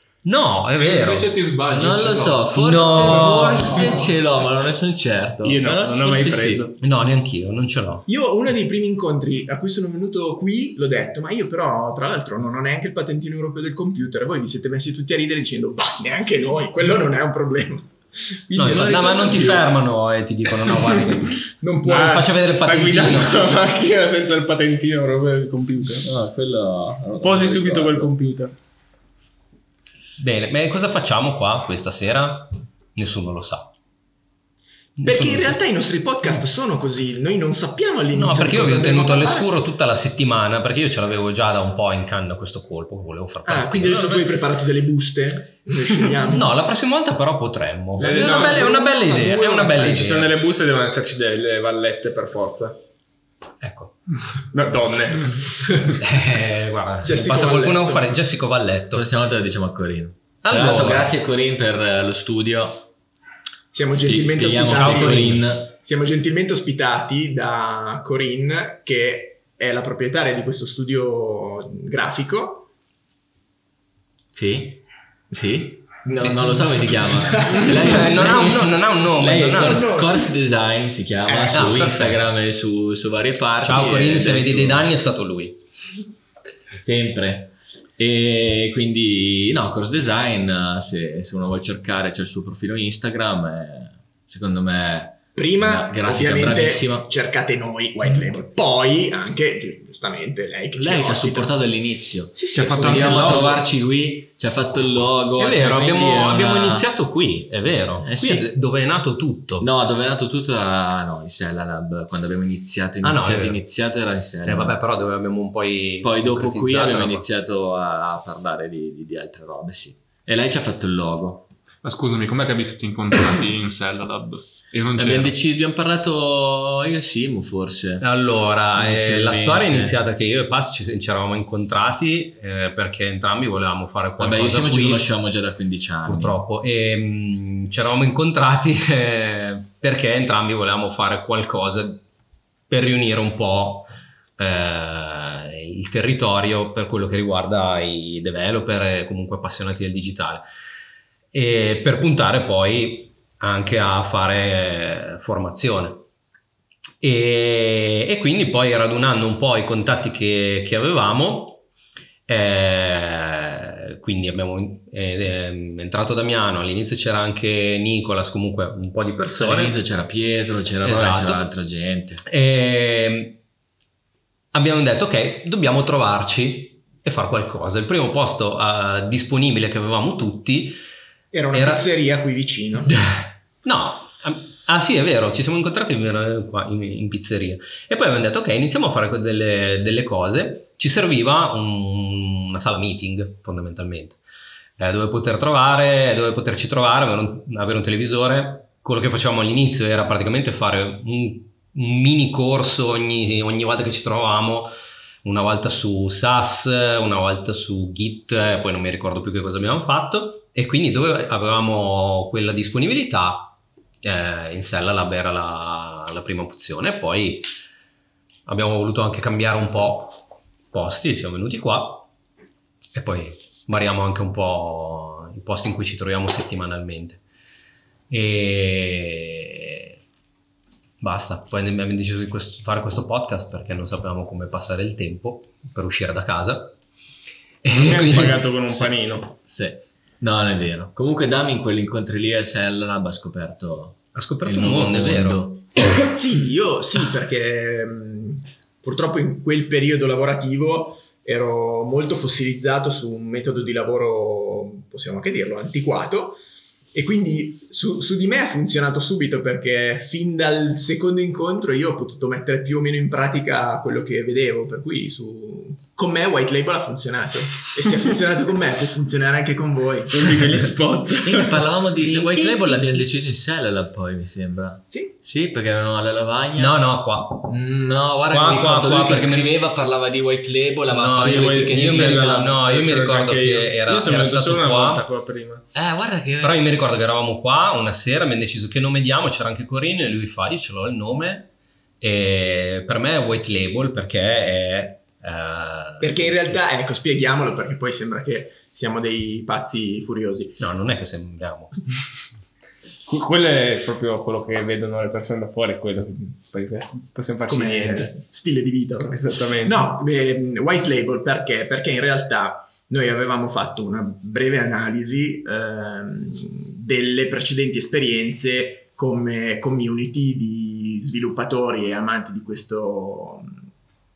No, è vero. Invece ti sbagli. Non ce lo l'ho. so, forse, No. forse ce l'ho, ma non ne sono certo. Io no, Però non l'ho mai forse sì. preso. No, neanch'io, non ce l'ho. Io uno dei primi incontri a cui sono venuto qui l'ho detto, ma io però tra l'altro non ho neanche il patentino europeo del computer e voi vi siete messi tutti a ridere dicendo, bah, neanche noi, quello non è un problema. No, Quindi no, non no, ma non ti ricordo fermano e ti dicono no, guarda che... più. Non puoi. Ah, faccia vedere il sta patentino. guidando la macchina senza il patentino proprio del computer. No, quello... Posi subito quel quel computer. Bene, beh, cosa facciamo qua questa sera? Nessuno lo sa. Perché in Sono- realtà i nostri podcast sono così, noi non sappiamo all'inizio. No, perché di io vi cosa ho tenuto andremo a parlare. all'escuro tutta la settimana, perché io ce l'avevo già da un po' in canna questo colpo che volevo far Ah, partire. quindi adesso tu hai preparato delle buste? Noi scegliamo. No, la prossima volta però potremmo. La- È una no, bella, è una bella no, idea, due, è una una- bella sì, idea. Eh, Ci sono delle buste, devono esserci delle vallette per forza. Ecco. No, donne. Eh, guarda, se Jessico passa qualcuno a Valletto. fare Jessico Valletto. Prossima volta lo diciamo a Corin. Allora, Allora, grazie Corin per eh, lo studio. Siamo gentilmente Spieghiamo ospitati. ciao Corin. Siamo gentilmente ospitati da Corinne, che è la proprietaria di questo studio grafico. Sì? Sì? No. Sì, non lo so come si chiama. Eh, non, ha un, no- non ha un nome. Lei è non ha un- Course, nome. Ah, Course Design si chiama Eh, su ah, perfetto. Instagram e su, su varie parti. Ciao Corinne, e- se e vedi su- dei danni è stato lui. Sempre. E quindi, no, Course Design, eh, se, se uno vuole cercare, c'è il suo profilo Instagram. eh, secondo me... Prima, Una grafica ovviamente, bravissima. cercate noi, White Label. Poi, anche, gi- giustamente, lei che Lei ci ha ospita. supportato all'inizio. Sì, sì, Ci ha fatto anche il Veniamo a logo. trovarci qui, ci ha fatto il logo. È cioè, vero, quindi abbiamo, è una- abbiamo iniziato qui, è vero. Eh, Qui sì. è dove è nato tutto. No, dove è nato tutto era no, in Sella Lab. Quando abbiamo iniziato, Ah, no, iniziato, è vero. iniziato era in Sella Eh, Lab. vabbè, però dove abbiamo un po' i- Poi dopo qui concretizzato abbiamo la- iniziato a, a parlare di, di- di altre robe, sì. E lei ci ha fatto il logo. Ma scusami, com'è che vi siete incontrati in Sella Lab? Io Certo. non c'ero. Abbiamo, deciso, abbiamo parlato io e Simu forse. Allora, eh, Inizialmente. la storia è iniziata che io e Pass ci, ci eravamo incontrati eh, perché entrambi volevamo fare qualcosa Vabbè, io e Simu ci qui. conoscevamo già da 15 anni. purtroppo e mm, ci eravamo incontrati eh, perché entrambi volevamo fare qualcosa per riunire un po' eh, il territorio per quello che riguarda i developer e comunque appassionati del digitale e per puntare poi anche a fare eh, formazione e, e quindi poi radunando un po' i contatti che, che avevamo, eh, quindi abbiamo eh, ehm, entrato Damiano, all'inizio c'era anche Nicolas, comunque un po' di persone. All'inizio c'era Pietro, c'era, vabbè, Esatto. c'era altra gente. E Ehm, abbiamo detto ok, dobbiamo trovarci e fare qualcosa. Il primo posto eh, disponibile che avevamo tutti Era una Era- pizzeria qui vicino. No, ah sì, è vero, ci siamo incontrati eh, qua in, in pizzeria e poi abbiamo detto ok, iniziamo a fare delle, delle cose. Ci serviva un- una sala meeting fondamentalmente, eh, dove poter trovare, dove poterci trovare, avere un, avere un televisore. Quello che facevamo all'inizio era praticamente fare un, un mini corso ogni, ogni volta che ci trovavamo, una volta su SAS, una volta su Git, eh, poi non mi ricordo più che cosa abbiamo fatto. E quindi dove avevamo quella disponibilità, eh, in Sella Lab era la, la prima opzione. Poi abbiamo voluto anche cambiare un po' posti, siamo venuti qua e poi variamo anche un po' i posti in cui ci troviamo settimanalmente. E basta, poi abbiamo deciso di quest- fare questo podcast perché non sapevamo come passare il tempo per uscire da casa. E Mi ha quindi- spagato con un Sì. panino. Sì. No, non è vero. Comunque Dami in quell'incontri lì a Sella Lab ha scoperto ha scoperto il un nuovo mondo, è vero. mondo. Sì, io sì, perché mh, purtroppo in quel periodo lavorativo ero molto fossilizzato su un metodo di lavoro, possiamo anche dirlo, antiquato. E quindi su, su di me ha funzionato subito perché fin dal secondo incontro io ho potuto mettere più o meno in pratica quello che vedevo, per cui su- con me White Label ha funzionato e se ha funzionato con me può funzionare anche con voi. Non dico gli spot. E parlavamo di White Label, l'abbiamo deciso in Sella Lab poi, mi sembra. Sì, Sì, perché avevamo la lavagna. No, no, qua. Mm, No, guarda, Qua, mi ricordo qua, lui qua, che perché mi- scriveva, parlava di White Label, cioè, aveva No, fatto io- le etichette io mi- insieme. no, no. io mi C'ero ricordo anche che era- Io sono era venuto stato solo una qua. volta qua prima. Eh, guarda che... Però io mi ricordo che eravamo qua una sera, abbiamo deciso che nome diamo, c'era anche Corinne e lui fa, io ce l'ho il nome, e per me è White Label perché è... eh, perché in realtà, ecco, spieghiamolo perché poi sembra che siamo dei pazzi furiosi. No, non è che sembriamo. Que- Quello è proprio quello che vedono le persone da fuori, quello che poi eh, possiamo farci niente. come stile di vita. proprio. Esattamente. No, ehm, white label perché? Perché in realtà noi avevamo fatto una breve analisi ehm, delle precedenti esperienze come community di sviluppatori e amanti di questo,